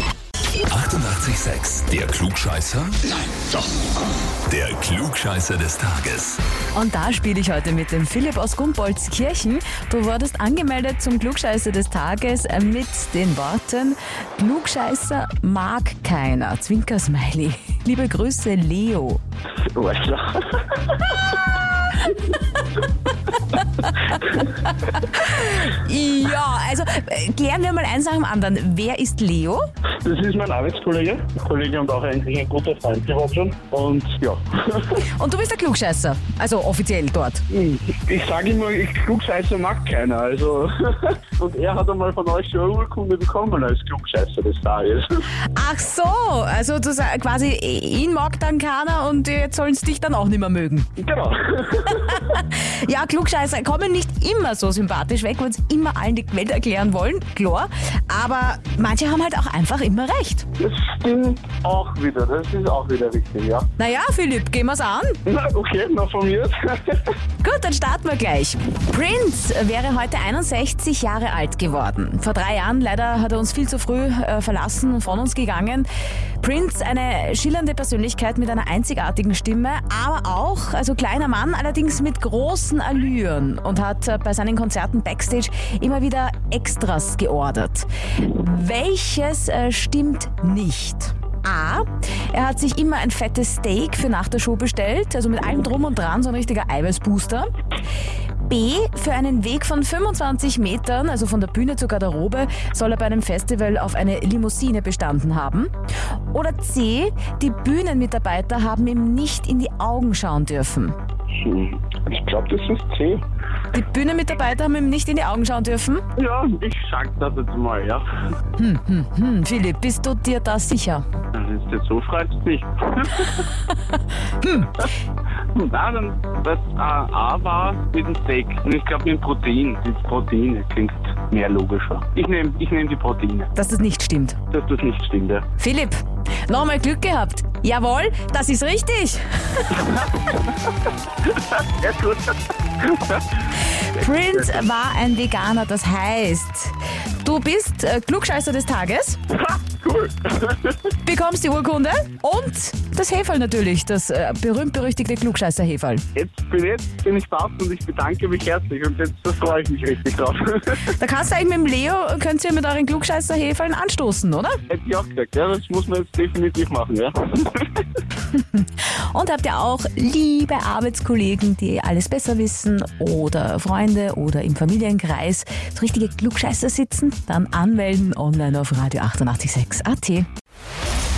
88,6. Der Klugscheißer? Nein, doch. Der Klugscheißer des Tages. Und da spiele ich heute mit dem Philipp aus Gumbolzkirchen. Du wurdest angemeldet zum Klugscheißer des Tages äh, mit den Worten Klugscheißer mag keiner. Zwinker Smiley. Liebe Grüße, Leo. Arschloch. Ja, also äh, klären wir mal eins nach dem anderen. Wer ist Leo? Das ist mein Arbeitskollege, Kollege und auch eigentlich ein guter Freund geworden schon. Und ja, Und du bist der Klugscheißer. Also offiziell dort. ich sage immer, ich Klugscheißer mag keiner. Also und er hat einmal von euch schon eine Urkunde bekommen als Klugscheißer des Tages. Ach so, also du sagst quasi, ihn mag dann keiner und jetzt sollen es dich dann auch nicht mehr mögen. genau. Ja, Klugscheißer kommen nicht immer so sympathisch weg, wenn sie immer allen die Welt erklären wollen, klar. Aber manche haben halt auch einfach immer recht. Das stimmt auch wieder. Das ist auch wieder richtig, ja. Naja, Philipp, gehen wir's an. Na, okay, noch von mir. Gut, dann starten wir gleich. Prince wäre heute 61 Jahre alt geworden. Vor drei Jahren leider hat er uns viel zu früh äh, verlassen und von uns gegangen. Prince, eine schillernde Persönlichkeit mit einer einzigartigen Stimme, aber auch, also kleiner Mann, allerdings mit großen Allüren und hat äh, bei seinen Konzerten backstage immer wieder Extras geordert. Welches äh, stimmt nicht? A. Er hat sich immer ein fettes Steak für nach der Show bestellt, also mit allem Drum und Dran, so ein richtiger Eiweißbooster. B. Für einen Weg von 25 Metern, also von der Bühne zur Garderobe, soll er bei einem Festival auf eine Limousine bestanden haben. Oder C. Die Bühnenmitarbeiter haben ihm nicht in die Augen schauen dürfen. Hm, Ich glaube, das ist C. Die Bühnenmitarbeiter haben ihm nicht in die Augen schauen dürfen? Ja, ich sag das jetzt mal, ja. Hm, Philipp, bist du dir da sicher? Das ist jetzt so fragst nicht. Na, dann das äh, A war mit dem Steak. Und ich glaube mit dem Protein. Das Protein klingt mehr logischer. Ich nehme ich nehm die Proteine, Dass das nicht stimmt. dass das nicht stimmt. Ja. Philipp, nochmal Glück gehabt. Jawohl, das ist richtig. Sehr gut. Prince war ein Veganer, das heißt, du bist äh, Klugscheißer des Tages, Ha, cool. bekommst die Urkunde und das Heferl natürlich, das äh, berühmt-berüchtigte Klugscheißer-Heferl. Jetzt bin, jetzt bin ich baff und ich bedanke mich herzlich. Und jetzt da freue ich mich richtig drauf. Da kannst du eigentlich mit dem Leo, könnt ihr mit euren Klugscheißer-Heferln anstoßen, oder? Hätte ich auch gesagt. Ja, das muss man jetzt definitiv machen. Ja. Und habt ihr auch liebe Arbeitskollegen, die alles besser wissen oder Freunde oder im Familienkreis so richtige Klugscheißer sitzen? Dann anmelden online auf radio886.at.